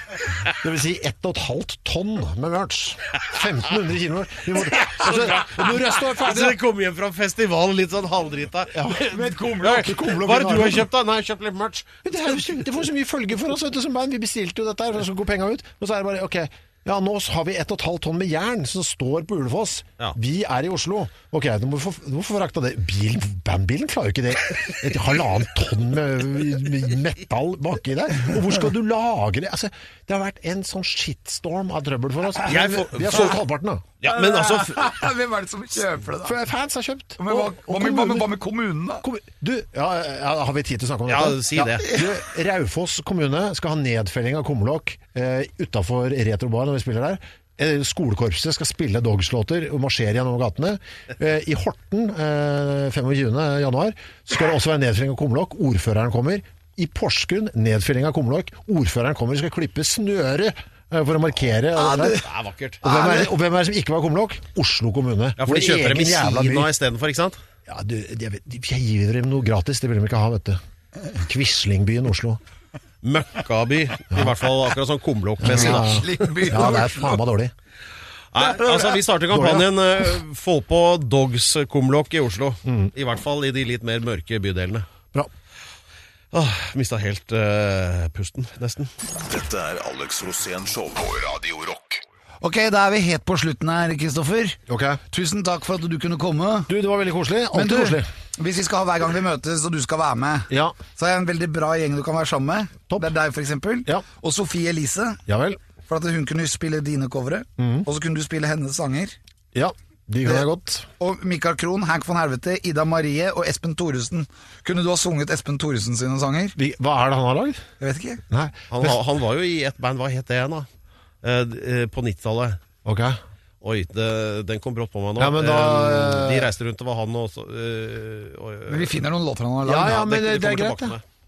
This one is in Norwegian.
Det vil si 1,5 tonn med merch. 1500 kilo. Vi må, altså, når jeg står Så ferdig, dere kommer hjem fra festivalen litt sånn halvdrita Ja. med et kumlokk. Hva er det du har kjøpt, da? Nei, jeg har kjøpt litt merch. Det, er det får så mye følge for oss vet du, som band. Vi bestilte jo dette her, så går penga ut. Og så er det bare ok, ja nå har vi 1,5 tonn med jern som står på Ulefoss. Ja. Vi er i Oslo. Ok, nå må vi få, du må få frakta det. Bilen, bandbilen klarer jo ikke det. Et halvannet tonn med, med metall baki der. Og hvor skal du lagre Altså, det har vært en sånn shitstorm av trøbbel for oss. Jeg for, vi har solgt halvparten, da. Ja, men altså Hvem er det som kjøper det, da? Fans har kjøpt. Men hva, Og- og hva, med, hva, med, kommunen, da? Kommu- Du, ja, ja, har vi tid til å snakke om Ja, si det. Du, Raufoss kommune skal ha nedfelling av kumlokk eh, utafor Retrobar når vi spiller der. Eh, Skolekorpset skal spille Dogs-låter og marsjere gjennom gatene. Eh, I Horten eh, 25. januar så skal det også være nedfelling av kumlokk. Ordføreren kommer. I Porsgrunn nedfelling av kumlokk. Ordføreren kommer og skal klippe snøret eh, for å markere. Ja, det. Det er vakkert. og, hvem er, og hvem er det som ikke var kumlokk? Oslo kommune. Ja, for de kjøper dem i. Kina istedenfor, ikke sant? Ja, du, jeg, jeg gir dem noe gratis, det vil de ikke ha, vet du. Quislingbyen Oslo. Møkkaby. I hvert fall akkurat sånn kumlokkmessig. Ja, det er faen meg dårlig. Nei, altså, vi starter kampanjen uh, Få på Dogs-kumlokk i Oslo. I hvert fall i de litt mer mørke bydelene. Bra. Åh, Mista helt uh, pusten, nesten. Dette er Alex Rosén Show på Radio Rock. Ok, da er vi helt på slutten her, Kristoffer. Ok. Tusen takk for at du kunne komme. Du, det var veldig koselig. Men Alltid du, koselig. hvis vi skal ha hver gang vi møtes, og du skal være med, Ja. så har jeg en veldig bra gjeng du kan være sammen med. Topp. Det er deg, for eksempel. Ja. Og Sofie Elise. Ja vel. For at hun kunne spille dine covere, Mhm. og så kunne du spille hennes sanger. Ja, de kan jeg godt. Og Mikael Krohn, Hank von Helvete, Ida Marie og Espen Thoresen. Kunne du ha sunget Espen Thoresen sine sanger? De, hva er det han har lagd? Jeg vet ikke. Nei. Han, var- han var jo i et band, hva het det igjen, da? Eh, eh, på 90-tallet. Okay. Oi, det, den kom brått på meg nå. Ja, men da- Eh, de reiste rundt, det var han og så, øh, øh, Men vi finner noen låter han har lagd. Ja, ja, men det det, er greit, det.